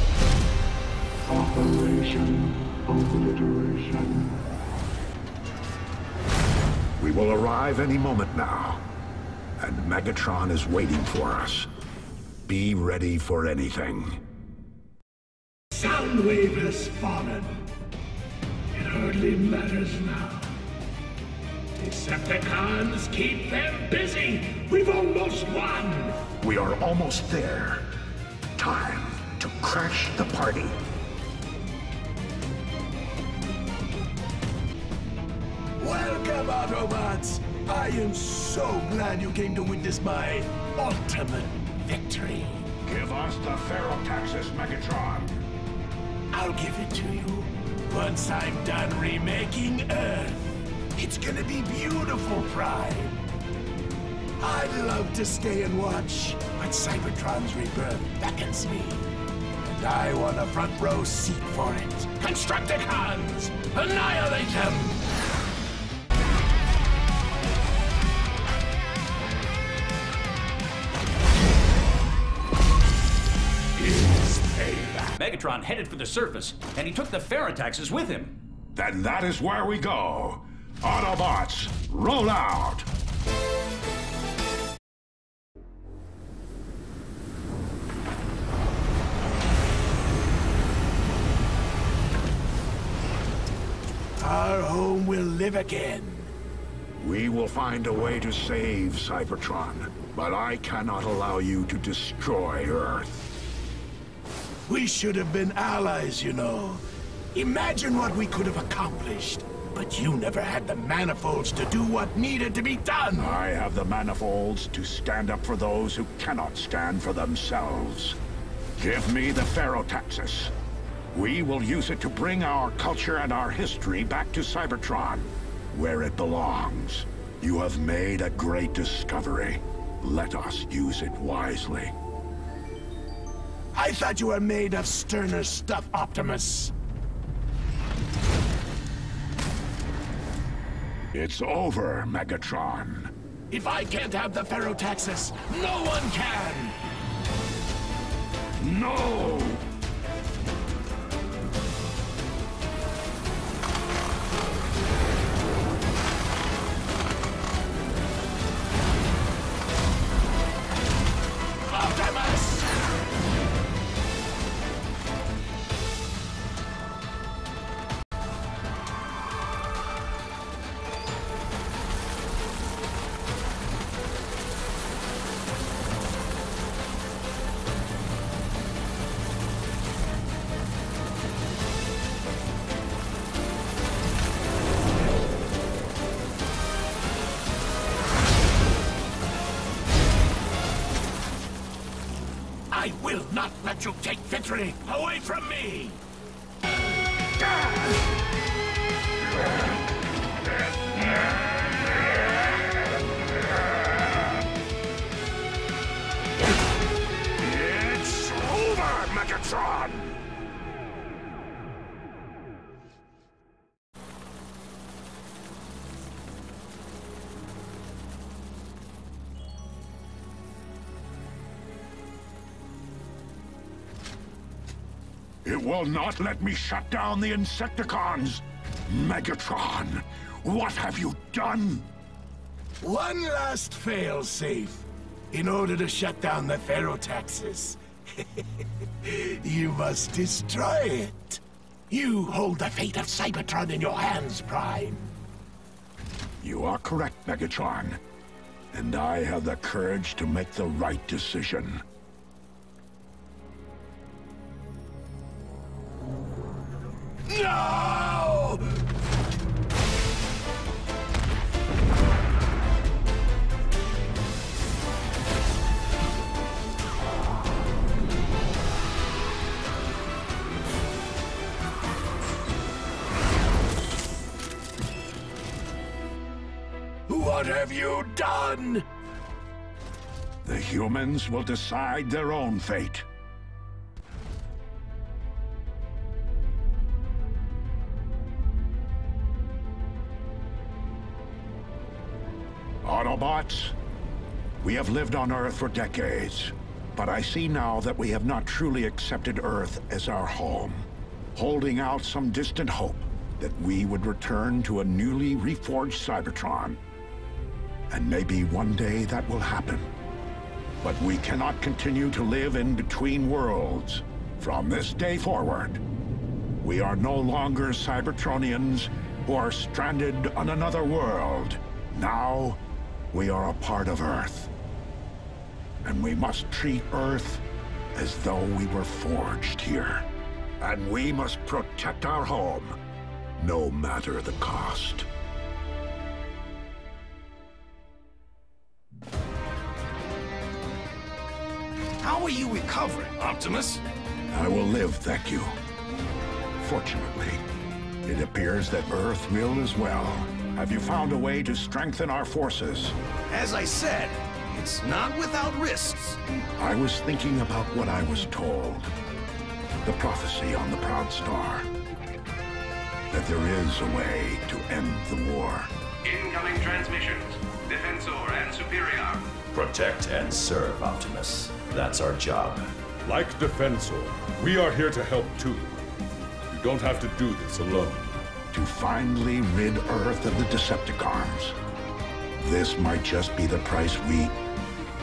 Operation Obliteration. We will arrive any moment now. And Megatron is waiting for us. Be ready for anything. Soundwave has fallen. It hardly matters now. Decepticons, keep them busy! We've almost won! We are almost there. Time to crash the party. Welcome, Autobots! I am so glad you came to witness my ultimate victory. Give us the Ferrotaxis Megatron. I'll give it to you. Once I'm done remaking Earth, it's gonna be beautiful, Prime. I'd love to stay and watch, but Cybertron's rebirth beckons me. And I want a front row seat for it. Constructicons! Annihilate them! Megatron headed for the surface, and he took the Ferrotaxis with him. Then that is where we go. Autobots, roll out! Our home will live again. We will find a way to save Cybertron, but I cannot allow you to destroy Earth. We should have been allies, you know. Imagine what we could have accomplished. But you never had the manifolds to do what needed to be done. I have the manifolds to stand up for those who cannot stand for themselves. Give me the Ferrotaxis. We will use it to bring our culture and our history back to Cybertron, where it belongs. You have made a great discovery. Let us use it wisely. I thought you were made of sterner stuff, Optimus. It's over, Megatron. If I can't have the Ferrotaxis, no one can! No! Not let you take victory away from me! Will not let me shut down the Insecticons! Megatron, what have you done? One last fail-safe. In order to shut down the Ferrotaxis, you must destroy it. You hold the fate of Cybertron in your hands, Prime. You are correct, Megatron. And I have the courage to make the right decision. Done? The humans will decide their own fate. Autobots, we have lived on Earth for decades, but I see now that we have not truly accepted Earth as our home, holding out some distant hope that we would return to a newly reforged Cybertron. And maybe one day that will happen. But we cannot continue to live in between worlds. From this day forward, we are no longer Cybertronians who are stranded on another world. Now, we are a part of Earth. And we must treat Earth as though we were forged here. And we must protect our home, no matter the cost. How are you recovering, Optimus? I will live, thank you. Fortunately, it appears that Earth will as well. Have you found a way to strengthen our forces? As I said, it's not without risks. I was thinking about what I was told. The prophecy on the Proud Star. That there is a way to end the war. Incoming transmissions. Defensor and Superion. Protect and serve, Optimus. That's our job. Like Defensor, we are here to help too. You don't have to do this alone. To finally rid Earth of the Decepticons. This might just be the price we...